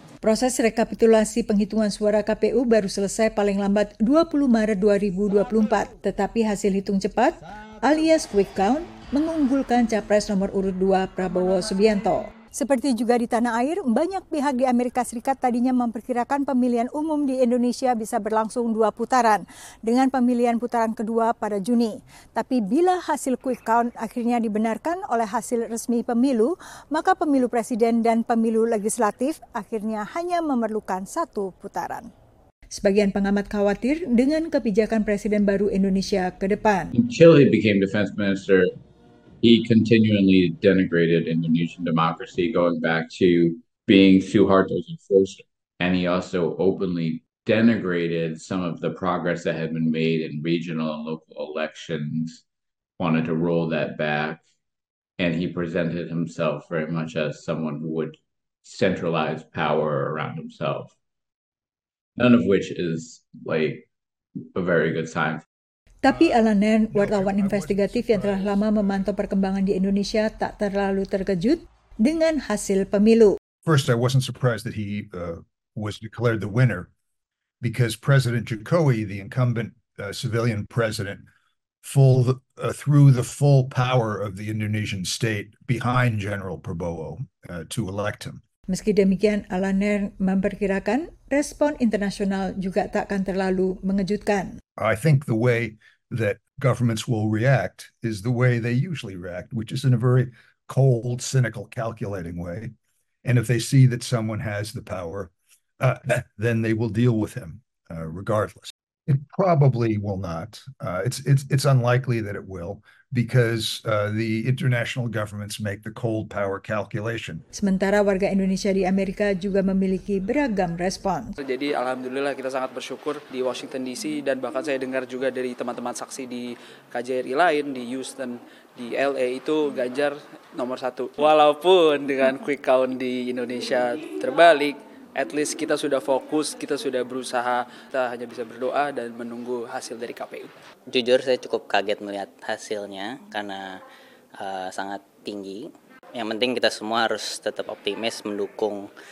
Proses rekapitulasi penghitungan suara KPU baru selesai paling lambat 20 Maret 2024, tetapi hasil hitung cepat alias quick count mengunggulkan capres nomor urut 2 Prabowo Subianto. Seperti juga di tanah air, banyak pihak di Amerika Serikat tadinya memperkirakan pemilihan umum di Indonesia bisa berlangsung dua putaran, dengan pemilihan putaran kedua pada Juni. Tapi bila hasil quick count akhirnya dibenarkan oleh hasil resmi pemilu, maka pemilu presiden dan pemilu legislatif akhirnya hanya memerlukan satu putaran. Sebagian pengamat khawatir dengan kebijakan Presiden baru Indonesia ke depan. Until he became defense minister, he continually denigrated Indonesian democracy, going back to being Suharto's enforcer. And he also openly denigrated some of the progress that had been made in regional and local elections, wanted to roll that back. And he presented himself very much as someone who would centralize power around himself. None of which is like a very good sign Tapi Alan Nairn, wartawan investigatif yang telah lama memantau perkembangan di Indonesia, tak terlalu terkejut dengan hasil pemilu. First, I wasn't surprised that he uh, was declared the winner because President Jokowi, the incumbent uh, civilian president, full uh, through the full power of the Indonesian state behind General Prabowo uh, to elect him. Meski demikian, Alan Nairn memperkirakan respon internasional juga tak akan terlalu mengejutkan. I think the way that governments will react is the way they usually react, which is in a very cold, cynical, calculating way. And if they see that someone has the power, uh, then they will deal with him uh, regardless. It probably will not. Uh, it's it's it's unlikely that it will because uh, the international governments make the cold power calculation. Sementara warga Indonesia di Amerika juga memiliki beragam respon. Jadi alhamdulillah kita sangat bersyukur di Washington DC dan bahkan saya dengar juga dari teman-teman saksi di KJRI lain di Houston, di LA itu Ganjar nomor satu. Walaupun dengan quick count di Indonesia terbalik, at least kita sudah fokus, kita sudah berusaha, kita hanya bisa berdoa dan menunggu hasil dari KPU. Jujur saya cukup kaget melihat hasilnya karena uh, sangat tinggi. Yang penting kita semua harus tetap optimis mendukung